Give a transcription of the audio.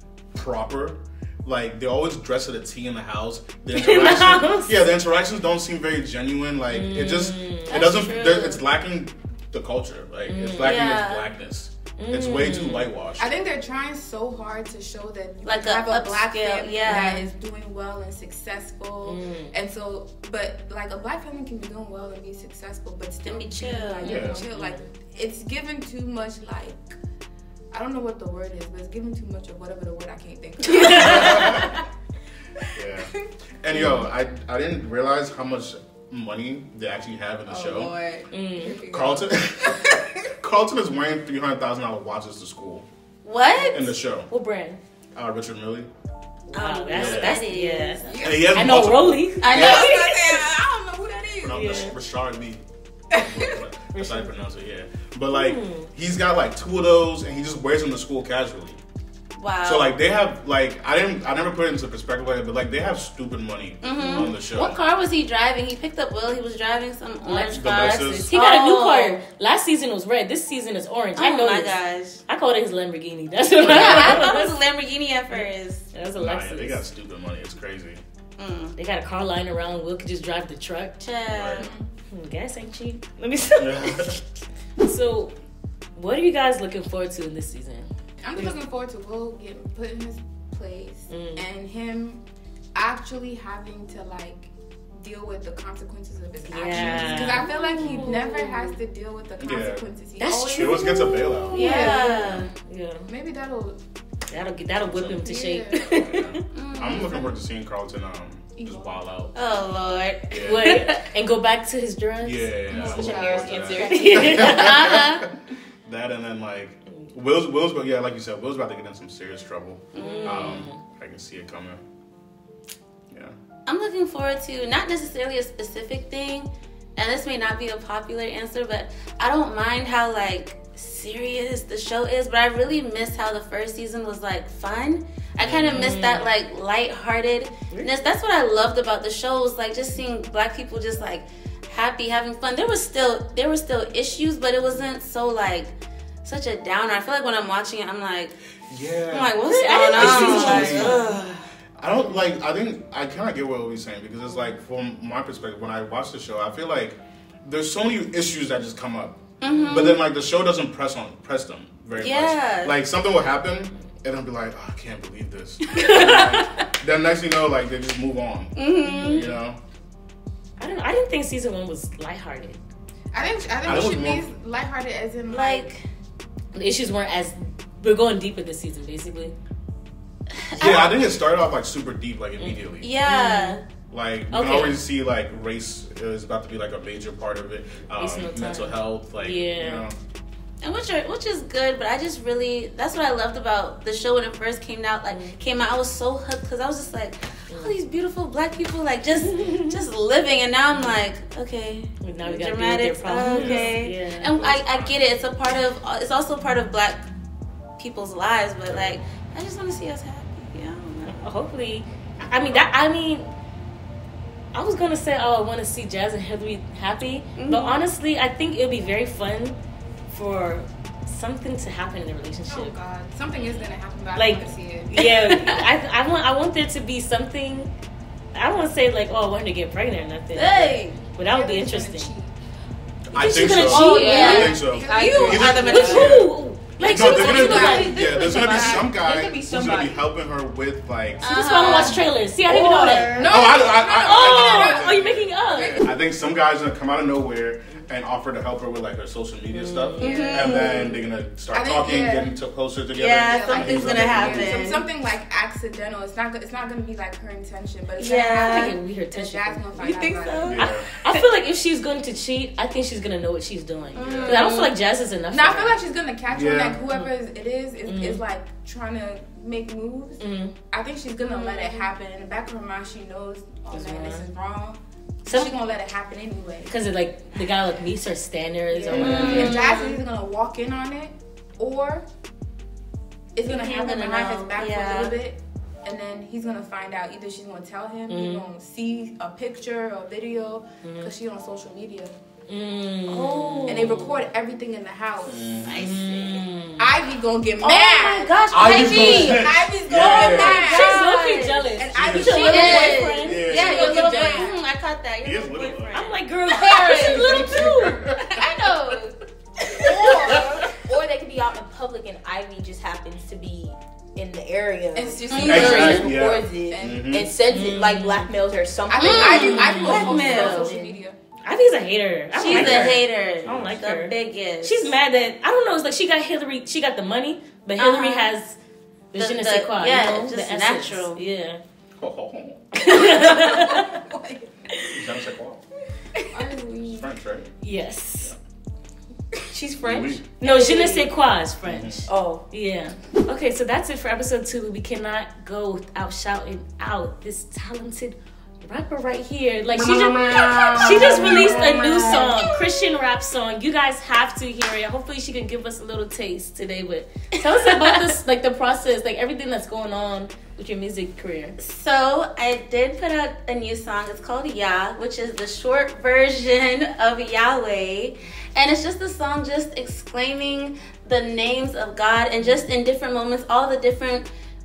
proper. Like they always dress to the T in the house. The In the interactions, house. yeah, the interactions don't seem very genuine. Like it just it mm, doesn't. It's lacking the culture. Like it's mm. lacking Yeah. its blackness. It's way too whitewashed. I think they're trying so hard to show that you Like can a a black upscale, family yeah. that is doing well and successful, and so, but like a black family can be doing well and be successful, but still be chill. Like, Yeah. chill. Like it's given too much like. I don't know what the word is, but it's given too much of whatever the word I can't think of. Yeah. And yo, I I didn't realize how much money they actually have in the Oh show. Lord. Mm. Here we go. Carlton Carlton is wearing three hundred thousand dollar watches to school What? in the show. What brand? Uh, Richard Mille. Oh, that's yeah. that's That yeah. is. And he has I know multiple- Rolly. I I know. was gonna say, I don't know who that is. No, Yeah. Rashard Lee. That's how you pronounce it, yeah. But like, Hmm. he's got like two of those, and he just wears them to school casually. Wow. So like, they have like, I didn't, I never put it into perspective like that, but like, they have stupid money Mm-hmm. on the show. what car was he driving? He picked up Will. He was driving some orange The car. He got a new Oh. car. Last season was red. This season is orange. I Oh know my this. gosh. I called it his Lamborghini. That's what Yeah, I I thought it was a Lamborghini at first. That's a Nah, Lexus. yeah, they got stupid money. It's crazy. Mm. They got a car lying around. Will could just drive the truck. Child. Hmm, gas ain't cheap. Let me see. so, what are you guys looking forward to in this season? I'm just looking forward to Will getting put in his place Mm. and him actually having to like deal with the consequences of his actions. Yeah. Because I feel like he never has to deal with the consequences. He That's always- He always gets a bailout. Yeah. Yeah, Maybe that'll. that'll get that'll whip him to shape. I'm looking forward to seeing Carlton um just wild out. Oh Lord. Yeah. Wait, and go back to his drugs. Yeah, Such a I'm Harris looking forward to cancer. that. Uh-huh. That and then like Will's Will's about yeah, like you said, Will's about to get in some serious trouble. Mm. Um, I can see it coming. Yeah. I'm looking forward to not necessarily a specific thing, and this may not be a popular answer, but I don't mind how like serious the show is, but I really miss how the first season was like fun. I kind of miss that like lightheartedness. That's what I loved about the show was like just seeing black people just like happy, having fun. There was still there were still issues, but it wasn't so like such a downer. I feel like when I'm watching it, I'm like, Yeah. I'm like, what's going on? Like. I don't like. I think I kind of get what he's saying because it's like from my perspective when I watch the show, I feel like there's so many issues that just come up, mm-hmm. but then like the show doesn't press on press them very Yeah. much. Like something will happen and I'll be like, oh, I can't believe this. then next thing you know, like they just move on. Mm-hmm. You know. I don't. I didn't think season one was lighthearted. I think I think I it was should more- be lighthearted as in like. like The issues weren't as. We're going deeper this season, basically. Yeah, I think it started off like super deep, like immediately. yeah. Like you Okay. can already see like race is about to be like a major part of it. Um, mental health, like Yeah. you know. and which are which is good but i just really that's what i loved about the show when it first came out like came out i was so hooked because i was just like all these beautiful black people like just just living. And now i'm like okay. Now we gotta deal dramatics okay. Yeah. and I, I get it. It's a part of it's also part of black people's lives but like i just want to see us happy. Yeah I don't know. Uh, hopefully. I mean that i mean i was gonna say oh i want to see jazz and hilary happy but mm-hmm. honestly i think it'll be very fun for something to happen in the relationship. Oh God, something is gonna happen, but I Like, don't want to see it. yeah I, I want i want there to be something i don't want to say like oh i want to get pregnant or nothing hey but that would be Yeah, he's gonna interesting. I think so. cheat? Yeah. I think so. Because you you- are the with who like No, she there's was gonna, be, yeah, there's gonna be some guy be who's gonna be helping her with like. Uh, That's why I don't watch trailers. See, I didn't even know that. No, oh, I, I, I, Oh, I, are you making up? I think some guys gonna come out of nowhere and offer to help her with like her social media mm-hmm. stuff, and then they're gonna start I think, talking, yeah. getting to closer together. Yeah, like, something's gonna gonna- happen. Some- something like accidental. It's not. It's not gonna be like her intention, but it's Yeah. gonna I happen. think it'll be her And tension. Jazz gonna find You out think so? it. Yeah. I feel like if she's going to cheat, I think she's gonna know what she's doing. Mm. doing. 'Cause I don't feel like Jazz is enough. No, I feel like she's gonna catch on. Yeah. Like whoever it is is, is mm. like trying to make moves. Mhm. I think she's gonna let it mm-hmm. happen. In the back of her mind, she knows, oh man, this is wrong. Some- she's gonna let it happen anyway. Because of like the guy like meets her standards or Yeah. whatever. And Jazz is either gonna walk in on it, or it's gonna happen gonna behind know, his back yeah. for a little bit. And then he's gonna find out. Either she's gonna tell him, he's mm-hmm. gonna see a picture or video, mm-hmm. because she's on social media, Mm. oh and they record everything in the house. I see. Mm. Ivy gonna get mad. oh mad. my gosh Ivy's Ivy! gonna- Ivy's gonna Yeah. get mad. She's low-key jealous. And She Ivy's is. a She little is. boyfriend. Yeah, Yeah, she your little Yeah. boy. Mhm, I caught that. Your He is little little, boyfriend. I'm like, girl, she's little too. I know. or, or they could be out in public and Ivy just happens to be in the area. And she She sees Exactly, her. yeah. records it And- and sends it like Mm. blackmails her or something. I think Ivy, Ivy will post it Blackmail. On think media. Ivy's a hater. I She's like a her. hater. I don't like the her. biggest. She's mad that I don't know. It's like she got Hilary. She got the money, but Hilary Uh-huh. has the, The- je ne sais quoi. yeah, you know, just the essence. natural. Yeah. Je ne sais quoi. It's French, right? Yes. She's French. Oui. No, je ne sais quoi is French. Oh, Yeah. Okay, so that's it for episode two. We cannot go without shouting out this talented rapper right here. Like she just she just released a new song, Christian rap song. You guys have to hear it. Hopefully she can give us a little taste today. But tell us about this, like the process, like everything that's going on with your music career. So I did put out a new song. It's called Yah, which is the short version of Yahweh. And it's just a song just exclaiming the names of God and just in different moments, all the different